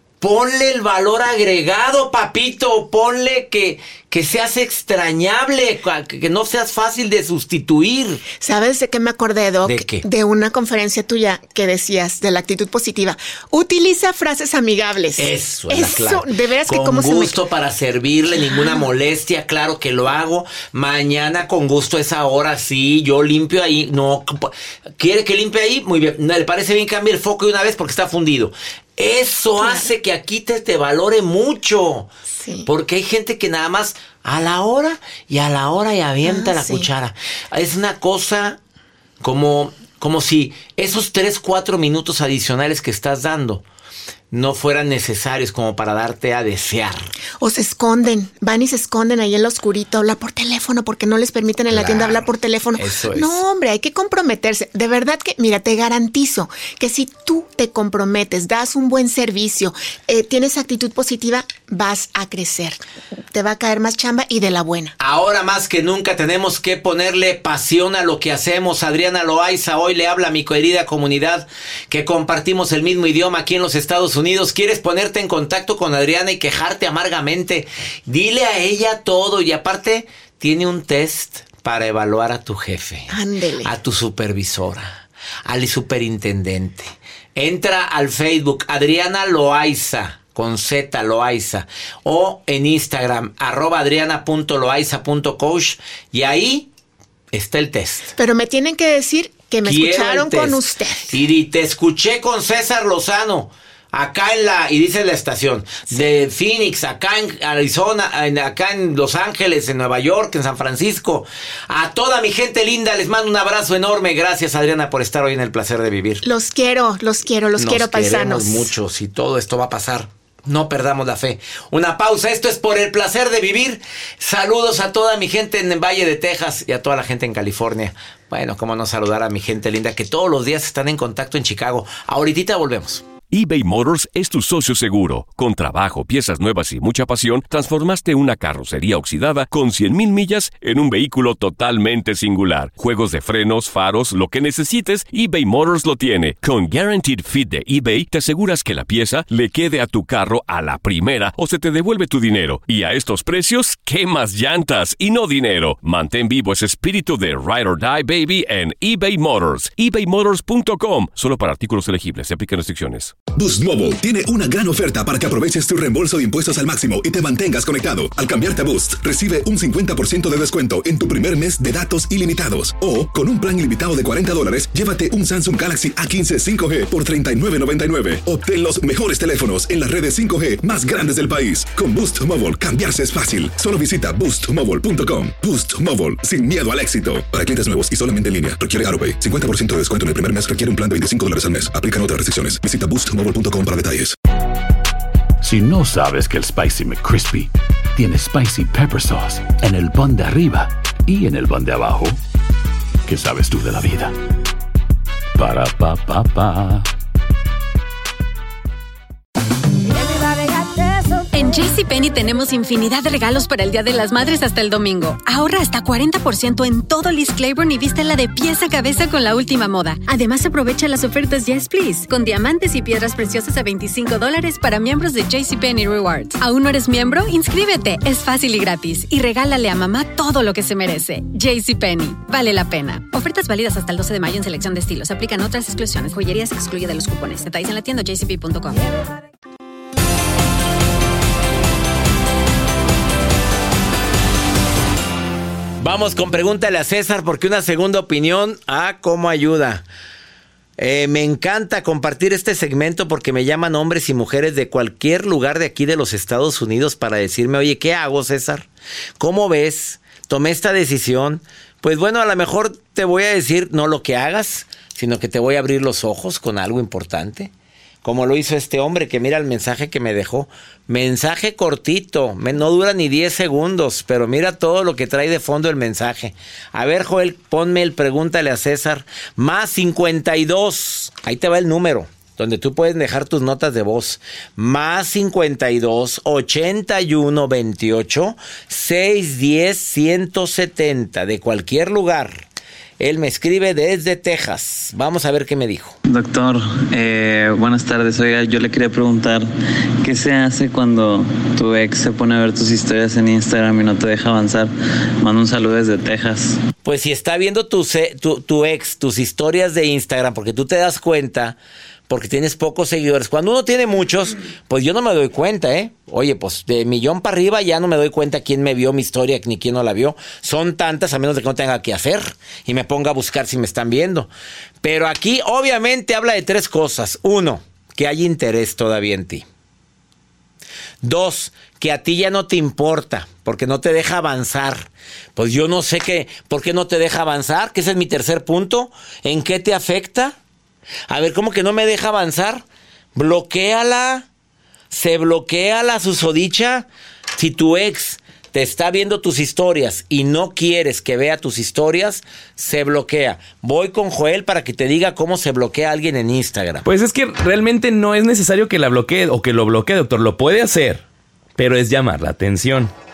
Ponle el valor agregado, papito. Ponle que, que seas extrañable, que no seas fácil de sustituir. ¿Sabes de qué me acordé, Doc? ¿De qué? De una conferencia tuya que decías de la actitud positiva. Utiliza frases amigables. Eso es Eso, clave. de veras que con cómo se me... gusto para servirle, ninguna molestia, claro que lo hago. Mañana con gusto esa hora, sí, yo limpio ahí. No, ¿quiere que limpie ahí? Muy bien. ¿Le parece bien cambie el foco de una vez porque está fundido? Eso hace que aquí te, te valore mucho. Porque hay gente que nada más a la hora y a la hora y avienta Ah, la sí. cuchara. Es una cosa como, como si esos tres, cuatro minutos adicionales que estás dando no fueran necesarios como para darte a desear. O se esconden, van y se esconden ahí en lo oscurito, hablar por teléfono porque no les permiten en la tienda hablar por teléfono. eso es. No, hombre, hay que comprometerse. De verdad que, mira, te garantizo que si tú te comprometes, das un buen servicio, eh, tienes actitud positiva, vas a crecer. Te va a caer más chamba y de la buena. Ahora más que nunca tenemos que ponerle pasión a lo que hacemos. Adriana Loaiza hoy le habla a mi querida comunidad que compartimos el mismo idioma aquí en los Estados Unidos, quieres ponerte en contacto con Adriana y quejarte amargamente, dile a ella todo y aparte tiene un test para evaluar a tu jefe, Ándele. a tu supervisora, al superintendente. Entra al Facebook Adriana Loaiza con Z Loaiza o en Instagram arroba adriana.loaiza.coach y ahí está el test. Pero me tienen que decir que me Quiero escucharon con usted. Y te escuché con César Lozano. Acá en la, y dice la estación, de Phoenix, acá en Arizona, en- acá en Los Ángeles, en Nueva York, en San Francisco. A toda mi gente linda les mando un abrazo enorme. Gracias Adriana por estar hoy en el placer de vivir. Los quiero, los quiero, los Nos quiero paisanos. queremos mucho si todo esto va a pasar. No perdamos la fe. Una pausa. Esto es por el placer de vivir. Saludos a toda mi gente en el Valle de Texas y a toda la gente en California. Bueno, cómo no saludar a mi gente linda que todos los días están en contacto en Chicago. Ahorita volvemos. eBay Motors es tu socio seguro. Con trabajo, piezas nuevas y mucha pasión, transformaste una carrocería oxidada con 100.000 millas en un vehículo totalmente singular. Juegos de frenos, faros, lo que necesites, eBay Motors lo tiene. Con Guaranteed Fit de eBay, te aseguras que la pieza le quede a tu carro a la primera o se te devuelve tu dinero. Y a estos precios, ¿qué más llantas y no dinero? Mantén vivo ese espíritu de Ride or Die Baby en eBay Motors. ebaymotors.com. Solo para artículos elegibles. Se aplican restricciones. Boost Mobile tiene una gran oferta para que aproveches tu reembolso de impuestos al máximo y te mantengas conectado. Al cambiarte a Boost, recibe un 50% de descuento en tu primer mes de datos ilimitados. O, con un plan ilimitado de 40 dólares, llévate un Samsung Galaxy A15 5G por $39.99. Obtén los mejores teléfonos en las redes 5G más grandes del país. Con Boost Mobile, cambiarse es fácil. Solo visita boostmobile.com. Boost Mobile, sin miedo al éxito. Para clientes nuevos y solamente en línea, requiere AroPay. 50% de descuento en el primer mes requiere un plan de 25 dólares al mes. Aplican otras restricciones. Visita Si no sabes que el Spicy McCrispy tiene Spicy Pepper Sauce en el pan de arriba y en el pan de abajo, ¿qué sabes tú de la vida? Para, pa, pa, pa. En JCPenney tenemos infinidad de regalos para el Día de las Madres hasta el domingo. Ahorra hasta 40% en todo Liz Claiborne y vístela de pies a cabeza con la última moda. Además, aprovecha las ofertas Yes Please, con diamantes y piedras preciosas a 25 dólares para miembros de JCPenney Rewards. ¿Aún no eres miembro? Inscríbete. Es fácil y gratis. Y regálale a mamá todo lo que se merece. JCPenney. Vale la pena. Ofertas válidas hasta el 12 de mayo en selección de estilos. Aplican otras exclusiones. Joyería se excluye de los cupones. Detalles en la tienda jcp.com. Vamos con pregúntale a César porque una segunda opinión, ah, cómo ayuda. Eh, me encanta compartir este segmento porque me llaman hombres y mujeres de cualquier lugar de aquí de los Estados Unidos para decirme, oye, ¿qué hago, César? ¿Cómo ves? Tomé esta decisión. Pues bueno, a lo mejor te voy a decir no lo que hagas, sino que te voy a abrir los ojos con algo importante. Como lo hizo este hombre que mira el mensaje que me dejó. Mensaje cortito, no dura ni 10 segundos, pero mira todo lo que trae de fondo el mensaje. A ver, Joel, ponme el pregúntale a César. Más 52. Ahí te va el número, donde tú puedes dejar tus notas de voz. Más 52 81 28 610 170 de cualquier lugar. Él me escribe desde Texas. Vamos a ver qué me dijo. Doctor, eh, buenas tardes. Oiga, yo le quería preguntar, ¿qué se hace cuando tu ex se pone a ver tus historias en Instagram y no te deja avanzar? Mando un saludo desde Texas. Pues si está viendo tu, tu, tu ex, tus historias de Instagram, porque tú te das cuenta, porque tienes pocos seguidores. Cuando uno tiene muchos, pues yo no me doy cuenta, ¿eh? Oye, pues de millón para arriba ya no me doy cuenta quién me vio mi historia ni quién no la vio. Son tantas a menos de que no tenga que hacer y me ponga a buscar si me están viendo. Pero aquí obviamente habla de tres cosas. Uno, que hay interés todavía en ti. Dos, que a ti ya no te importa, porque no te deja avanzar. Pues yo no sé qué, ¿por qué no te deja avanzar? Que ese es mi tercer punto. ¿En qué te afecta? A ver, ¿cómo que no me deja avanzar? Bloquéala. Se bloquea la susodicha. Si tu ex te está viendo tus historias y no quieres que vea tus historias, se bloquea. Voy con Joel para que te diga cómo se bloquea a alguien en Instagram. Pues es que realmente no es necesario que la bloquee o que lo bloquee, doctor. Lo puede hacer, pero es llamar la atención.